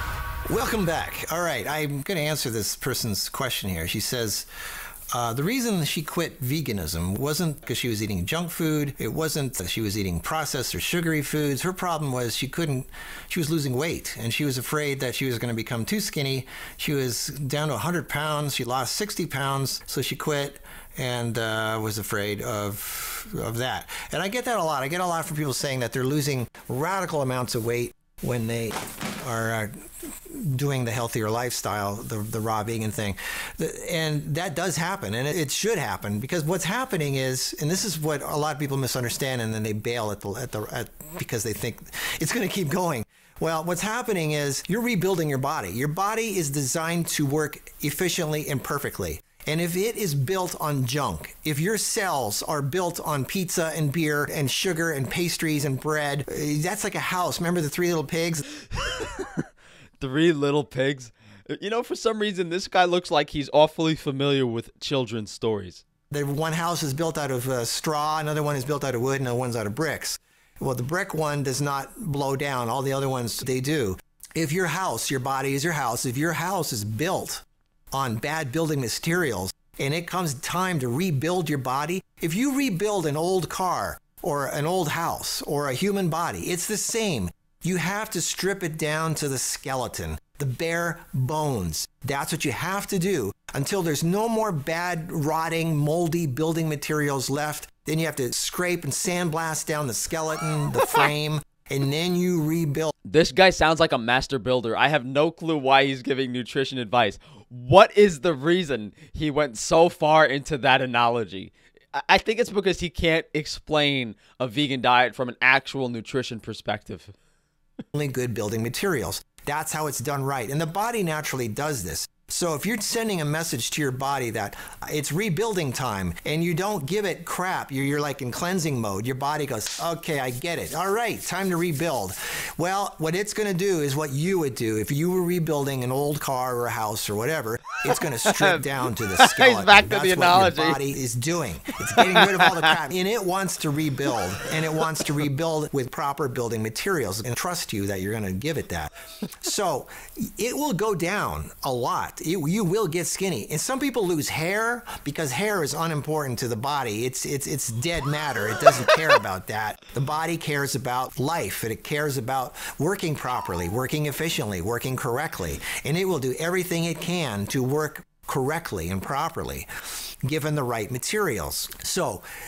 Welcome back. All right, I'm going to answer this person's question here. She says, uh, the reason she quit veganism wasn't because she was eating junk food. It wasn't that she was eating processed or sugary foods. Her problem was she couldn't, she was losing weight and she was afraid that she was going to become too skinny. She was down to 100 pounds. She lost 60 pounds, so she quit and uh, was afraid of of that. And I get that a lot. I get a lot from people saying that they're losing radical amounts of weight when they are uh, doing the healthier lifestyle, the, the raw vegan thing. And that does happen, and it, should happen because what's happening is, and this is what a lot of people misunderstand, and then they bail at the, at the at, because they think it's going to keep going. Well, what's happening is you're rebuilding your body. Your body is designed to work efficiently and perfectly. And if it is built on junk, if your cells are built on pizza and beer and sugar and pastries and bread, eh, that's like a house. Remember the three little pigs? three little pigs? You know, for some reason, this guy looks like he's awfully familiar with children's stories. The one house is built out of uh, straw, another one is built out of wood, and another one's out of bricks. Well, the brick one does not blow down. All the other ones, they do. If your house, your body is your house, if your house is built on bad building materials and it comes time to rebuild your body, if you rebuild an old car or an old house or a human body, it's the same. You have to strip it down to the skeleton, the bare bones. That's what you have to do until there's no more bad, rotting, moldy building materials left. Then you have to scrape and sandblast down the skeleton, the frame, and then you rebuild. This guy sounds like a master builder. I have no clue why he's giving nutrition advice. What is the reason he went so far into that analogy? I think it's because he can't explain a vegan diet from an actual nutrition perspective. Only good building materials. That's how it's done right. And the body naturally does this. So if you're sending a message to your body that it's rebuilding time and you don't give it crap, you're, you're, like in cleansing mode, your body goes, okay, I get it. All right, time to rebuild. Well, what it's going to do is what you would do if you were rebuilding an old car or a house or whatever. It's going to strip down to the skeleton. He's back to That's the analogy. What your body is doing. It's getting rid of all the crap, and it wants to rebuild, and it wants to rebuild with proper building materials, and trust you that you're going to give it that. So it will go down a lot you, you will get skinny. And some people lose hair because hair is unimportant to the body. It's, it's, it's dead matter. It doesn't care about that. The body cares about life and it cares about working properly, working efficiently, working correctly. And it will do everything it can to work correctly and properly given the right materials. So,